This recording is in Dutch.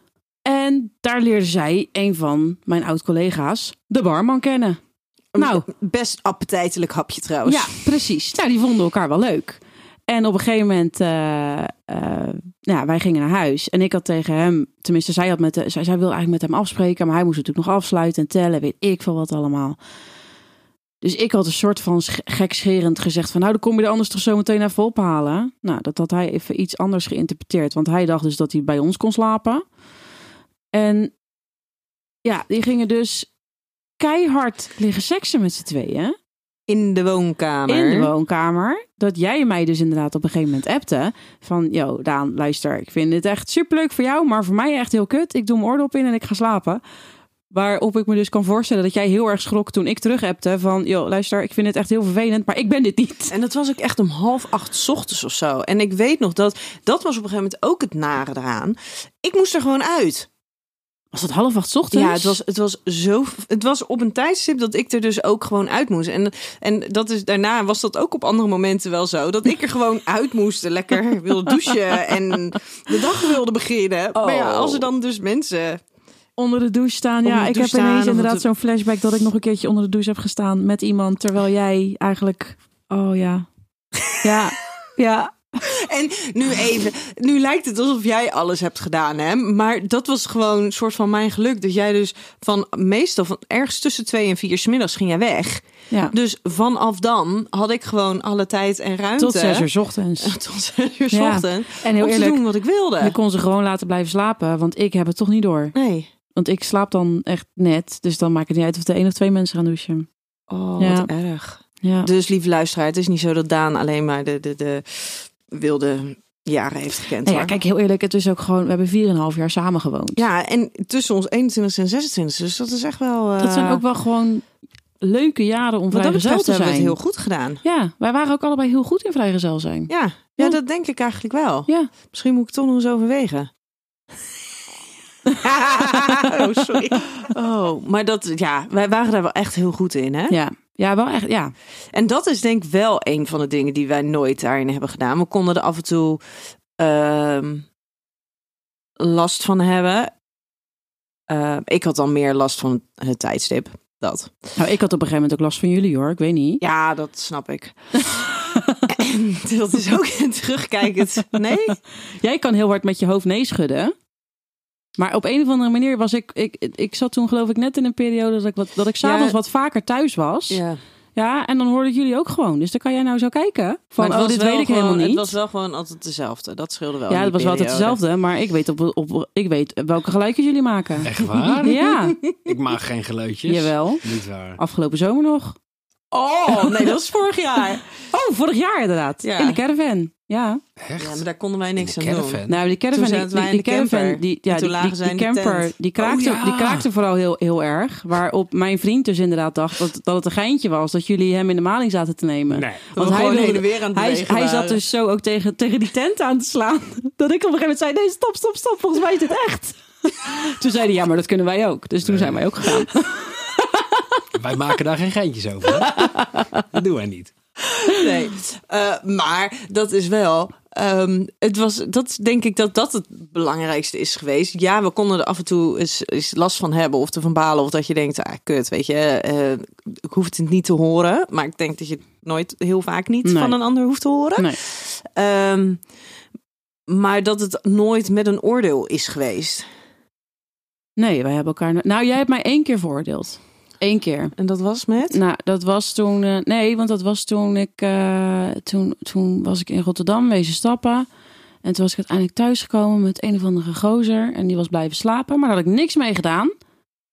En daar leerde zij een van mijn oud-collega's, de barman, kennen. Nou. Best appetijtelijk hapje trouwens. Ja, precies. Nou, die vonden elkaar wel leuk. En op een gegeven moment, ja, wij gingen naar huis. En ik had tegen hem, tenminste, zij, had met de, zij, zij wilde eigenlijk met hem afspreken, maar hij moest natuurlijk nog afsluiten en tellen, weet ik veel wat allemaal. Dus ik had een soort van sch- gekscherend gezegd van, nou, dan kom je er anders toch zo meteen even ophalen. Nou, dat had hij even iets anders geïnterpreteerd, want hij dacht dus dat hij bij ons kon slapen. En ja, die gingen dus keihard liggen seksen met z'n tweeën In de woonkamer. in de woonkamer. Dat jij mij dus inderdaad op een gegeven moment appte. Van, yo Daan, luister, ik vind dit echt superleuk voor jou. Maar voor mij echt heel kut. Ik doe mijn oordop in en ik ga slapen. Waarop ik me dus kan voorstellen dat jij heel erg schrok toen ik terug appte. Van, yo luister, ik vind het echt heel vervelend. Maar ik ben dit niet. En dat was ook echt om half acht 's ochtends of zo. En ik weet nog dat, dat was op een gegeven moment ook het nare eraan. Ik moest er gewoon uit. Was het half acht 's ochtends? Ja, het was, het was zo. Het was op een tijdstip dat ik er dus ook gewoon uit moest. En, en dat is daarna was dat ook op andere momenten wel zo. Dat ik er gewoon uit moest. Lekker wilde douchen en de dag wilde beginnen. Maar ja, Oh. als er dan dus mensen. Onder de douche staan. Onder Ja, ik heb ineens staan, inderdaad zo'n flashback dat ik nog een keertje onder de douche heb gestaan met iemand. Terwijl jij eigenlijk... Oh ja. Ja. Ja. En nu even, nu lijkt het alsof jij alles hebt gedaan, hè? Maar dat was gewoon een soort van mijn geluk. Dat jij dus van meestal van ergens tussen twee en vier 's middags ging jij weg. ja. Dus vanaf dan had ik gewoon alle tijd en ruimte. Tot zes uur 's ochtends. Tot zes uur 's Ja. ochtends. En heel om te eerlijk, doen wat ik wilde. Je kon ze gewoon laten blijven slapen, want ik heb het toch niet door. Nee. Want ik slaap dan echt net, dus dan maakt het niet uit of er één of twee mensen gaan douchen. Oh, Ja. wat erg. Ja. Dus lieve luisteraar, het is niet zo dat Daan alleen maar de, de, de wilde jaren heeft gekend. Nou ja, kijk, heel eerlijk, het is ook gewoon, we hebben 4,5 jaar samen gewoond. Ja, en tussen ons 21 en 26, dus dat is echt wel... eh, Dat zijn ook wel gewoon leuke jaren om Wat vrijgezel te hebben we zijn. het heel goed gedaan. Ja, wij waren ook allebei heel goed in vrijgezel zijn. Ja, ja, Ja. dat denk ik eigenlijk wel. Ja. Misschien moet ik toch nog eens overwegen. oh, sorry. Oh, maar dat, ja, wij waren daar wel echt heel goed in, hè? Ja, ja wel echt, ja. En dat is denk ik wel een van de dingen die wij nooit daarin hebben gedaan. We konden er af en toe ehm, last van hebben. Eh, ik had dan meer last van het tijdstip. Dat. Nou, ik had op een gegeven moment ook last van jullie hoor, ik weet niet. Ja, dat snap ik. dat is ook terugkijkend. Nee? Jij kan heel hard met je hoofd nee schudden. Maar op een of andere manier was ik, ik, ik zat toen geloof ik net in een periode dat ik, wat, dat ik s'avonds Ja. wat vaker thuis was. Ja. Ja, en dan hoorde ik jullie ook gewoon. Dus dan kan jij nou zo kijken. Van, het oh, was dit wel weet ik gewoon- helemaal niet. Het was wel gewoon altijd dezelfde. Dat scheelde wel. ja, die was wel altijd periode. hetzelfde. Maar ik weet, op, op, ik weet welke geluidjes jullie maken. Echt waar? Ja, Ik maak geen geluidjes. jawel. Niet waar. Afgelopen zomer nog. Oh, nee, dat was vorig jaar. Oh, vorig jaar inderdaad. Ja. In de caravan. Ja. Echt? Ja, maar daar konden wij niks aan doen. Nou, die caravan, Toen die, die, in de die caravan, camper. die, ja, die, camper, die kraakte, Oh, ja. die kraakte vooral heel, heel erg. Waarop mijn vriend dus inderdaad dacht dat, dat het een geintje was. Dat jullie hem in de maling zaten te nemen. Nee. Gewoon heen en weer aan het hij, hij zat dus zo ook tegen, tegen die tent aan te slaan. Dat ik op een gegeven moment zei, nee, stop, stop, stop. Volgens mij is dit echt. Toen zei hij, ja, maar dat kunnen wij ook. Dus toen zijn wij ook gegaan. Wij maken daar geen geintjes over. hè? Dat doen wij niet. Nee. Eh, maar dat is wel. ehm, het was, dat denk ik dat dat het belangrijkste is geweest. Ja, we konden er af en toe eens, eens last van hebben of te van balen. Of dat je denkt, ah, kut, weet je, eh, ik hoef het niet te horen. Maar ik denk dat je het nooit heel vaak niet Nee. van een ander hoeft te horen. Nee. Ehm, maar dat het nooit met een oordeel is geweest. nee, wij hebben elkaar... Nou, jij hebt mij één keer veroordeeld. Eén keer. En dat was met? Nou, dat was toen. eh, nee, want dat was toen ik. eh, toen, toen was ik in Rotterdam wezen stappen. En toen was ik uiteindelijk thuisgekomen met een of andere gozer. En die was blijven slapen. Maar daar had ik niks mee gedaan.